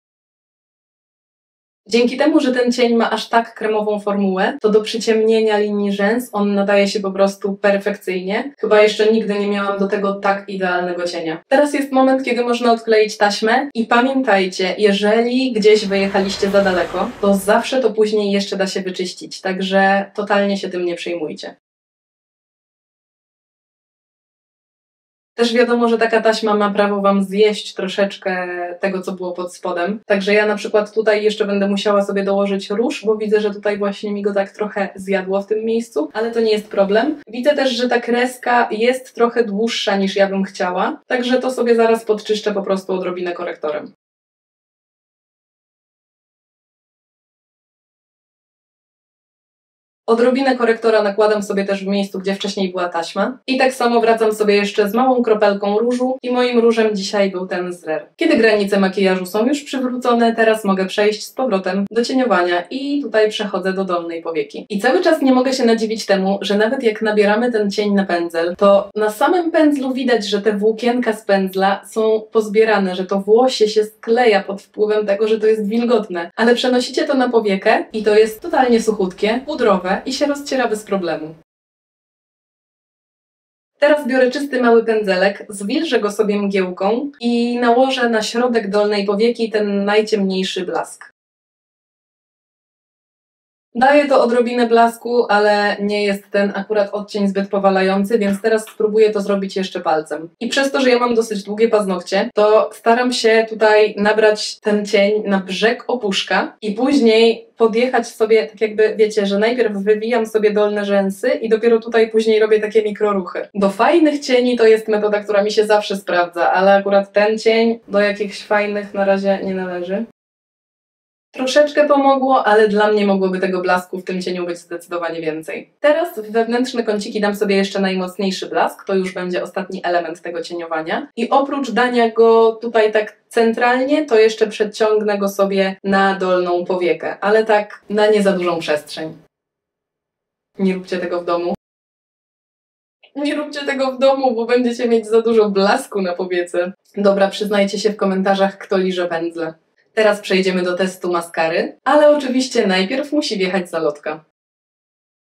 Dzięki temu, że ten cień ma aż tak kremową formułę, to do przyciemnienia linii rzęs on nadaje się po prostu perfekcyjnie. Chyba jeszcze nigdy nie miałam do tego tak idealnego cienia. Teraz jest moment, kiedy można odkleić taśmę i pamiętajcie, jeżeli gdzieś wyjechaliście za daleko, to zawsze to później jeszcze da się wyczyścić, także totalnie się tym nie przejmujcie. Też wiadomo, że taka taśma ma prawo Wam zjeść troszeczkę tego, co było pod spodem. Także ja na przykład tutaj jeszcze będę musiała sobie dołożyć róż, bo widzę, że tutaj właśnie mi go tak trochę zjadło w tym miejscu, ale to nie jest problem. Widzę też, że ta kreska jest trochę dłuższa niż ja bym chciała, także to sobie zaraz podczyszczę po prostu odrobinę korektorem. Odrobinę korektora nakładam sobie też w miejscu, gdzie wcześniej była taśma. I tak samo wracam sobie jeszcze z małą kropelką różu i moim różem dzisiaj był ten z. Kiedy granice makijażu są już przywrócone, teraz mogę przejść z powrotem do cieniowania i tutaj przechodzę do dolnej powieki. I cały czas nie mogę się nadziwić temu, że nawet jak nabieramy ten cień na pędzel, to na samym pędzlu widać, że te włókienka z pędzla są pozbierane, że to włosie się skleja pod wpływem tego, że to jest wilgotne. Ale przenosicie to na powiekę i to jest totalnie suchutkie, pudrowe, i się rozciera bez problemu. Teraz biorę czysty mały pędzelek, zwilżę go sobie mgiełką i nałożę na środek dolnej powieki ten najciemniejszy blask. Daje to odrobinę blasku, ale nie jest ten akurat odcień zbyt powalający, więc teraz spróbuję to zrobić jeszcze palcem. I przez to, że ja mam dosyć długie paznokcie, to staram się tutaj nabrać ten cień na brzeg opuszka i później podjechać sobie, tak jakby wiecie, że najpierw wywijam sobie dolne rzęsy i dopiero tutaj później robię takie mikroruchy. Do fajnych cieni to jest metoda, która mi się zawsze sprawdza, ale akurat ten cień do jakichś fajnych na razie nie należy. Troszeczkę pomogło, ale dla mnie mogłoby tego blasku w tym cieniu być zdecydowanie więcej. Teraz w wewnętrzne kąciki dam sobie jeszcze najmocniejszy blask, to już będzie ostatni element tego cieniowania. I oprócz dania go tutaj tak centralnie, to jeszcze przeciągnę go sobie na dolną powiekę, ale tak na nie za dużą przestrzeń. Nie róbcie tego w domu. Nie róbcie tego w domu, bo będziecie mieć za dużo blasku na powiece. Dobra, przyznajcie się w komentarzach, kto liże pędzle. Teraz przejdziemy do testu maskary, ale oczywiście najpierw musi wjechać zalotka.